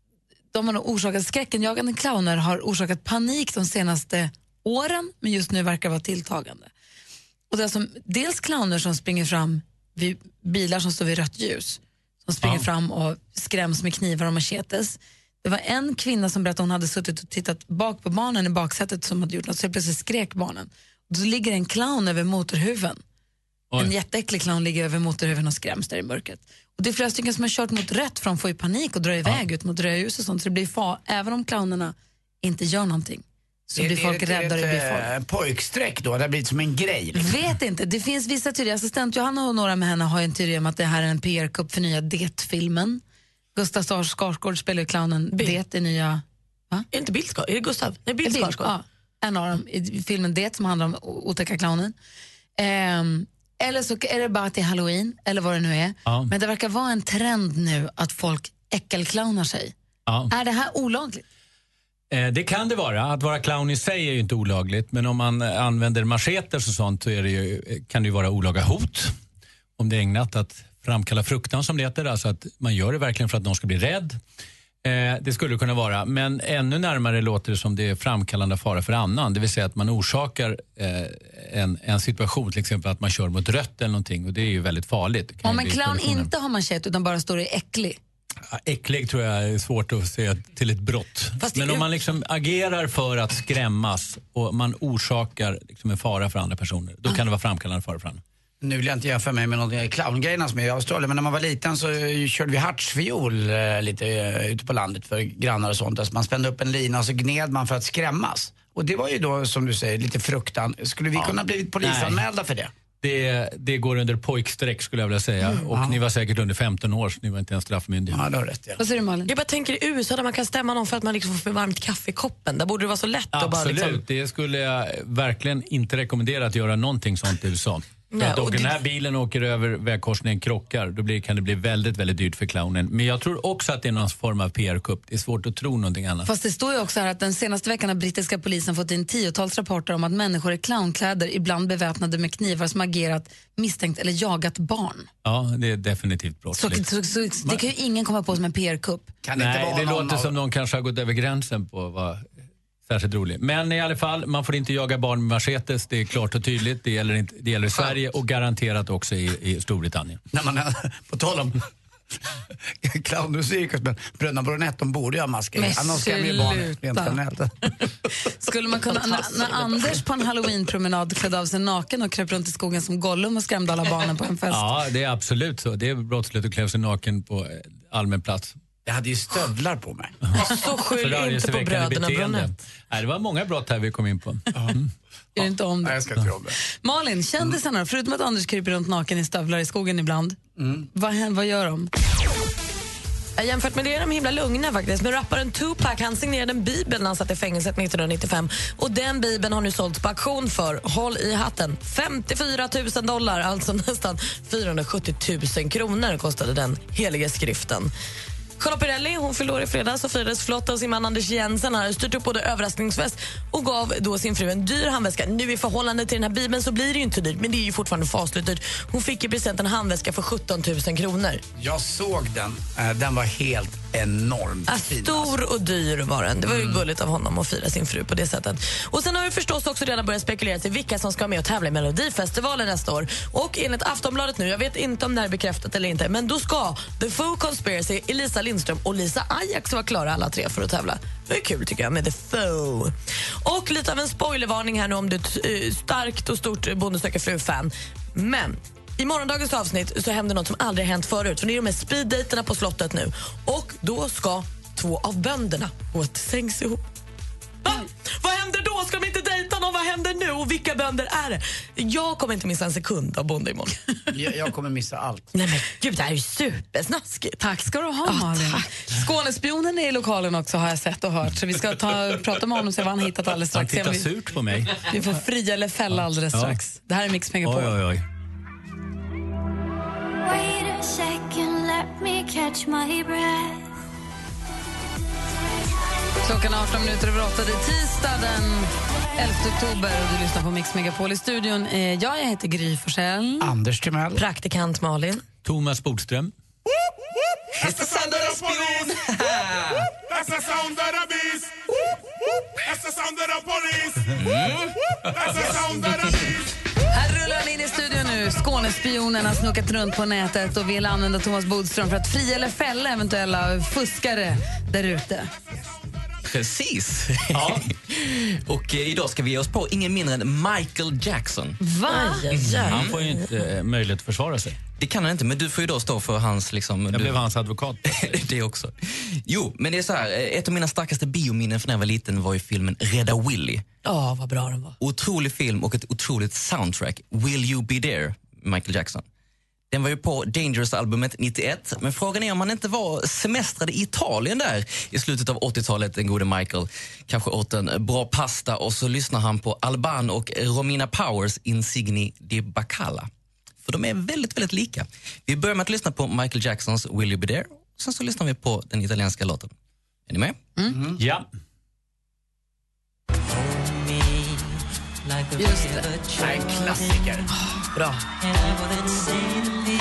de har nog orsakat, skräckenjagande clowner har orsakat panik de senaste åren, men just nu verkar det vara tilltagande. Och det är alltså dels clowner som springer fram vid bilar som står vid rött ljus, som springer fram och skräms med knivar och machetes. Det var en kvinna som berättade att hon hade suttit och tittat bak på barnen i baksätet som hade gjort något, så helt plötsligt skrek barnen. Och då ligger en clown över motorhuven. Oj. En jätteäcklig clown ligger över motorhuven och skräms där i mörkret. Och det är flera stycken som har kört mot rött för de får ju panik och drar iväg ut mot röda ljus och sånt. Så det blir far, även om clownerna inte gör någonting så blir folk rädda och det blir folk. ett eh, pojkstreck då? Det har blivit som en grej. liksom. Vet inte. Det finns vissa teorier. Assistent Johanna och några med henne har ju en teori om att det här är en PR-kupp för nya Det-filmen. Gustav Star- Skarsgård spelar ju clownen Det i nya... Va? Är inte Bill Skarsgård? Är det Gustav? Nej, Bill Skarsgård. Ja, en av dem i filmen Det som handlar om o- otäcka clownen. Ehm, eller så är det bara att det är halloween, eller vad det nu är. Ja. Men det verkar vara en trend nu att folk äckelclownar sig. Ja. Är det här olagligt? Eh, Det kan det vara. Att vara clown i sig är ju inte olagligt. Men om man eh, använder macheter och sånt så är det ju, eh, kan det ju vara olaga hot. Om det är ägnat att framkalla fruktan som det heter. Alltså att man gör det verkligen för att någon ska bli rädd. Eh, Det skulle det kunna vara. Men ännu närmare låter det som det är framkallande av fara för annan. Det vill säga att man orsakar eh, en, en situation. Till exempel att man kör mot rött eller någonting. Och det är ju väldigt farligt. Det kan Om ju en bli clown kollisioner. inte har manschett utan bara står och är äcklig. Ja, Äcklig tror jag är svårt att se till ett brott. Men om man liksom agerar för att skrämmas och man orsakar liksom en fara för andra personer, då kan det vara framkallande fara för andra. Nu vill jag inte jämföra mig med någon eh, clowngrejerna som är i Australien, men när man var liten så eh, körde vi hartsviol eh, lite eh, ute på landet för grannar och sånt. Alltså man spände upp en lina och så gned man för att skrämmas. Och det var ju då, som du säger, lite fruktan. Skulle vi kunna blivit polisanmälda för det? Det, det går under pojkstreck skulle jag vilja säga. och ni var säkert under 15 år, så ni var inte ens straffmyndiga. Ja, det har rätt. Vad säger du Malin? Jag bara tänker i USA där man kan stämma någon för att man liksom får för varmt kaffe i koppen. Där borde det vara så lätt att bara Absolut, liksom... det skulle jag verkligen inte rekommendera att göra någonting sånt i USA. För Nej, att och om det- den här bilen åker över vägkorsningen krockar, då blir, kan det bli väldigt, väldigt dyrt för clownen. Men jag tror också att det är någon form av PR-kupp. Det är svårt att tro någonting annat. Fast det står ju också här att den senaste veckan har brittiska polisen fått in tiotals rapporter om att människor i clownkläder ibland beväpnade med knivar som agerat misstänkt eller jagat barn. Ja, det är definitivt Så, brottsligt. så, så, det kan ju ingen komma på som en PR-kupp. Nej, det låter som någon kanske har gått över gränsen på att vara särskilt rolig. Men i alla fall, man får inte jaga barn med machetes. Det är klart och tydligt. Det gäller, inte, det gäller i Sverige och garanterat också i, i Storbritannien. När man, på tal om clownmusik, men Bröderna Bronett, de borde ju ha masker. Men Annars skrämmer ju barn rent sluta. generellt. Skulle man kunna, när, när Anders på en halloweenpromenad klädde av sig naken och kröp runt i skogen som Gollum och skrämde alla barnen på en fest. Ja, det är absolut så. Det är brottsligt att klä sig naken på eh, allmän plats. Jag hade ju stövlar på mig. Så skyll inte på Förargelseväckande bröderna beteende. Bronett. Nej, det var många brott här vi kom in på. Är det inte om det? Nej, jag ska inte jobba. Malin, kändisarna Mm. då? Förutom att Anders kryper runt naken i stövlar i skogen ibland, vad, hän- vad gör de? Ja, Jämfört med det är de himla lugna faktiskt. Men rapparen Tupac han signerade en bibel när han satt i fängelset 1995. Och den bibeln har nu sålts på auktion för, håll i hatten, 54 000 dollar. Alltså nästan 470 000 kronor kostade den heliga skriften. Charlotte Perrelli hon fyllde år i fredags och firades flott av sin man Anders Jensen. Han hade styrt upp både överraskningsfest och gav då sin fru en dyr handväska. Nu i förhållande till den här bibeln så blir det ju inte dyrt, men det är ju fortfarande fasligt dyrt. Hon fick i present en handväska för 17 000 kronor. Jag såg den. Eh, Den var helt enormt Ja, fin. alltså. Stor och dyr var den. Det var Mm. ju gulligt av honom att fira sin fru på det sättet. Och Sen har vi förstås också redan börjat spekulera till vilka som ska vara med och tävla i Melodifestivalen nästa år. Och enligt Aftonbladet nu, jag vet inte om det här är bekräftat eller inte, men då ska The Foo Conspiracy, Elisa Lindström och Lisa Ajax vara klara alla tre för att tävla. Det är kul tycker jag med The Foo. Och lite av en spoilervarning här nu om du är ett eh, starkt och stort Bonde söker fru-fan. Men I morgondagens avsnitt så händer något som aldrig hänt förut. För det är de här speeddejterna på slottet nu. Och då ska två av bönderna gå till sängs ihop. Va? Vad händer då? Ska de inte dejta någon? Vad händer nu? Och vilka bönder är det? Jag kommer inte missa en sekund av Bonde imorgon. Jag, jag kommer missa allt. Nej men gud, det här är ju supersnaskigt. Tack ska du ha, Malin. Skånespionen är i lokalen också, har jag sett och hört. Så vi ska ta, prata med honom och se vad han hittat alldeles Han strax. tittar Se om vi, surt på mig. vi får fria eller fälla alldeles Ja. strax. Det här är Mix Megapol. Oj, oj, oj. Wait a second, let me catch my breath. Klockan är 18 minuter över 8. Det är tisdag den 11 oktober och du lyssnar på Mix Megapol. I studion är jag, jag heter Gry Forssell. Anders Timell. Praktikant Malin. Thomas Bodström. That's the sound of the police. That's the sound of the beast. That's the sound of the police. That's the sound of the beast. Här rullar han in i studion nu. Skånespionen har snokat runt på nätet och vill använda Thomas Bodström för att fria eller fälla eventuella fuskare där ute. Precis. Ja. och eh, idag ska vi ge oss på ingen mindre än Michael Jackson. Va? Aj, aj, Mm, aj. Han får ju inte eh, möjlighet att försvara sig. Det kan han inte, men du får ju då stå för hans... Liksom, jag blev hans advokat. det också. Jo, men det är så här. eh, Ett av mina starkaste biominnen från när jag var liten var ju filmen Rädda Willy. Ja, vad bra den var. Otrolig film och ett otroligt soundtrack. Will you be there, Michael Jackson. Den var ju på Dangerous-albumet 91, men frågan är om han inte var semestrade i Italien där i slutet av 80-talet, den gode Michael. Kanske åt en bra pasta och så lyssnar han på Alban och Romina Powers Insigni di Bacala. För de är väldigt, väldigt lika. Vi börjar med att lyssna på Michael Jacksons Will you be there? Sen så lyssnar vi på den italienska låten. Är ni med? Ja. Just det. En klassiker. Bra.